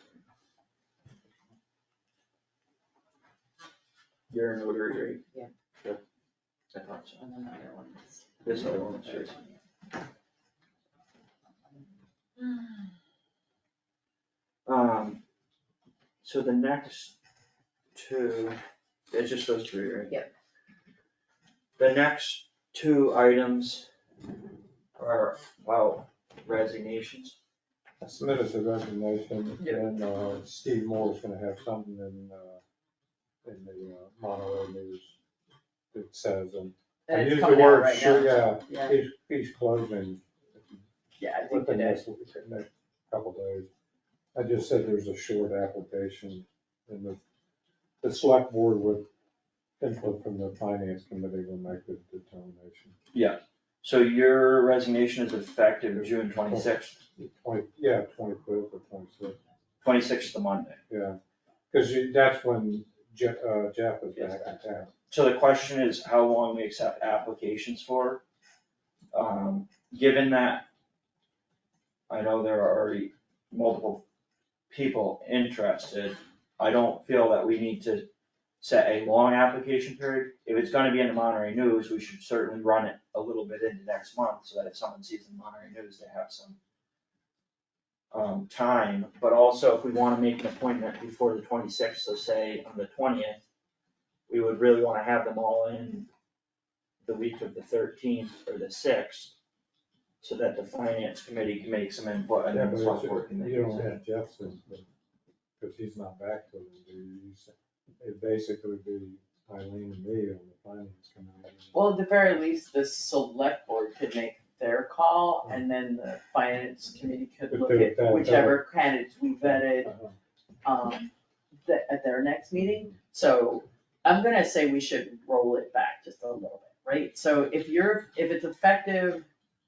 You're in order, right? Yeah. Yep. I thought so. And then the other one is- This other one, sure. Mm. Um, so the next two, it's just those three, right? Yep. The next two items are about resignations. I submitted the resignation, Yeah. and uh, Steve Moore's gonna have something in, uh, in the uh, Monterey News that says, um, And and. I it's use the coming out word right sure, now. Yeah, Yeah, he's, he's closing yeah, I think within it is. this, within the couple days. I just said there's a short application, and the, the select board with input from the finance committee will make the determination. So your resignation is effective June twenty-sixth, Twenty, yeah, twenty-fifth or twenty-sixth. twenty-sixth of Monday. Yeah, because that's when Jeff, uh, Jeff is back in town. So the question is how long we accept applications for. Um, given that I know there are already multiple people interested, I don't feel that we need to set a long application period. If it's gonna be in the Monterey News, we should certainly run it a little bit into next month so that if someone sees the Monterey News, they have some um, time, but also if we wanna make an appointment before the twenty-sixth, so say on the twentieth, we would really wanna have them all in the week of the thirteenth or the sixth, so that the finance committee can make some input and Yeah, then but the it's- select board can make You don't some. have Jeff's input, because he's not back till the, he's, it'd basically be Eileen and me on the finance committee. Well, at the very least, the select board could make their call and then the finance committee could But look Mm-hmm. they- at that- that- whichever candidates we vetted, Uh-huh. um, the, at their next meeting. So I'm gonna say we should roll it back just a little bit, right? So if you're, if it's effective